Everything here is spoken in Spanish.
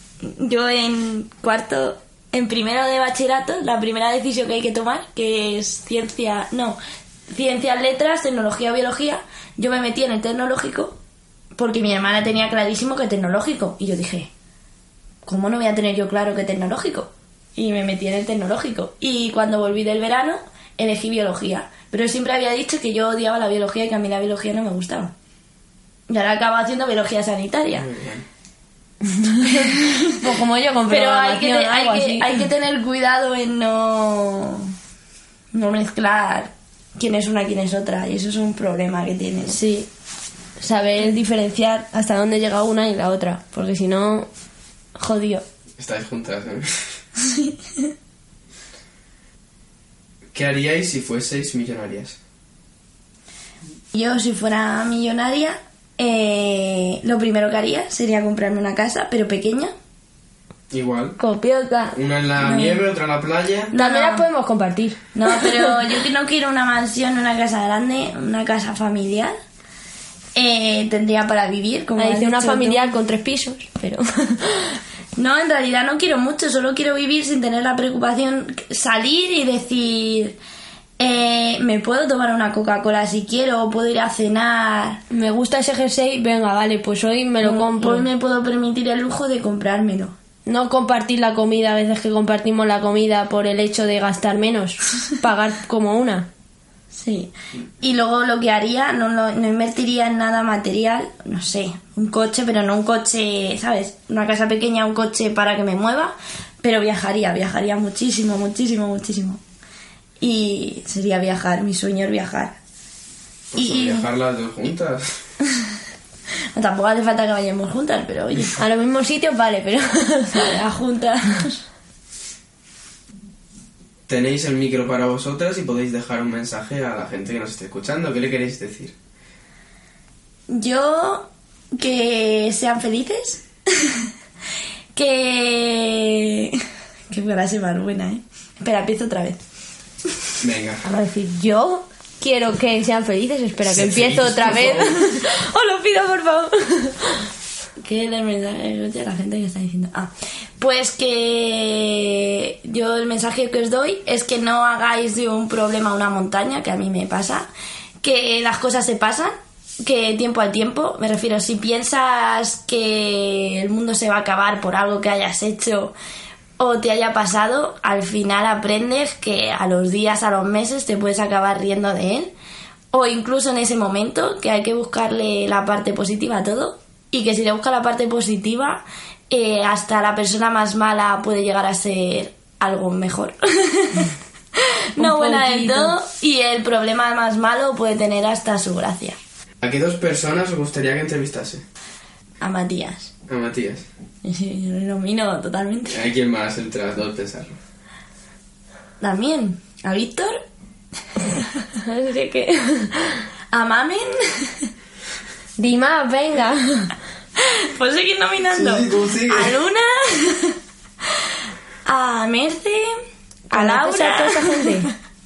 yo en cuarto, en primero de bachillerato, la primera decisión que hay que tomar, que es ciencia, no, ciencias, letras, tecnología, biología, yo me metí en el tecnológico porque mi hermana tenía clarísimo que tecnológico y yo dije, ¿cómo no voy a tener yo claro que tecnológico? Y me metí en el tecnológico. Y cuando volví del verano, elegí biología. Pero siempre había dicho que yo odiaba la biología y que a mí la biología no me gustaba. Y ahora acabo haciendo biología sanitaria. Muy bien. Pues como yo con Pero hay que, programación, hay, algo que, así. hay que tener cuidado en no, no mezclar quién es una, quién es otra. Y eso es un problema que tiene. Sí. Saber diferenciar hasta dónde llega una y la otra. Porque si no, jodido. Estáis juntas, ¿eh? ¿Qué haríais si fueseis millonarias? Yo, si fuera millonaria, eh, lo primero que haría sería comprarme una casa, pero pequeña. Igual. Copiota. Una en la nieve, otra en la playa. También las podemos compartir. No, pero yo que no quiero una mansión, una casa grande, una casa familiar. Eh, tendría para vivir, como Ahí has dice una dicho tú. familiar con tres pisos, pero... No, en realidad no quiero mucho, solo quiero vivir sin tener la preocupación, salir y decir, eh, me puedo tomar una Coca-Cola si quiero, puedo ir a cenar. me gusta ese jersey, venga, vale, pues hoy me lo compro. Hoy me puedo permitir el lujo de comprármelo. No compartir la comida, a veces que compartimos la comida por el hecho de gastar menos. Pagar como una. Sí. Y luego lo que haría, no, lo- no invertiría en nada material, no sé, un coche, pero no un coche, ¿sabes? Una casa pequeña, un coche para que me mueva, pero viajaría, viajaría muchísimo, muchísimo, muchísimo. Y sería viajar, mi sueño es viajar. Pues Y- viajar las dos juntas. No, Tampoco hace falta que vayamos juntas, pero oye, A los mismos sitios, vale, pero... a juntas. Tenéis el micro para vosotras y podéis dejar un mensaje a la gente que nos esté escuchando. ¿Qué le queréis decir? Yo que sean felices. que. Que frase más buena, ¿eh? Espera, empiezo otra vez. Venga. Vamos a decir, yo quiero que sean felices. Espera, que Sé empiezo feliz, otra por vez. Os lo pido, por favor. ¿Qué es el mensaje de eh, la gente que está diciendo? Ah, pues que yo el mensaje que os doy es que no hagáis de un problema una montaña, que a mí me pasa, que las cosas se pasan, que tiempo al tiempo, me refiero, si piensas que el mundo se va a acabar por algo que hayas hecho o te haya pasado, al final aprendes que a los días, a los meses te puedes acabar riendo de él o incluso en ese momento, que hay que buscarle la parte positiva a todo y que si le busca la parte positiva, eh, hasta la persona más mala puede llegar a ser algo mejor. no Un buena del poquito. todo y el problema más malo puede tener hasta su gracia. ¿A qué dos personas os gustaría que entrevistase? A Matías. A Matías. Sí, Yo lo domino totalmente. ¿A quién más entre las dos pensarlo? También a Víctor, Así que... a Mamen. Dimas, venga. Pues seguir nominando. Sí, sí, tú sigue. a Luna, a Merce, a Conoces Laura. a toda esa gente.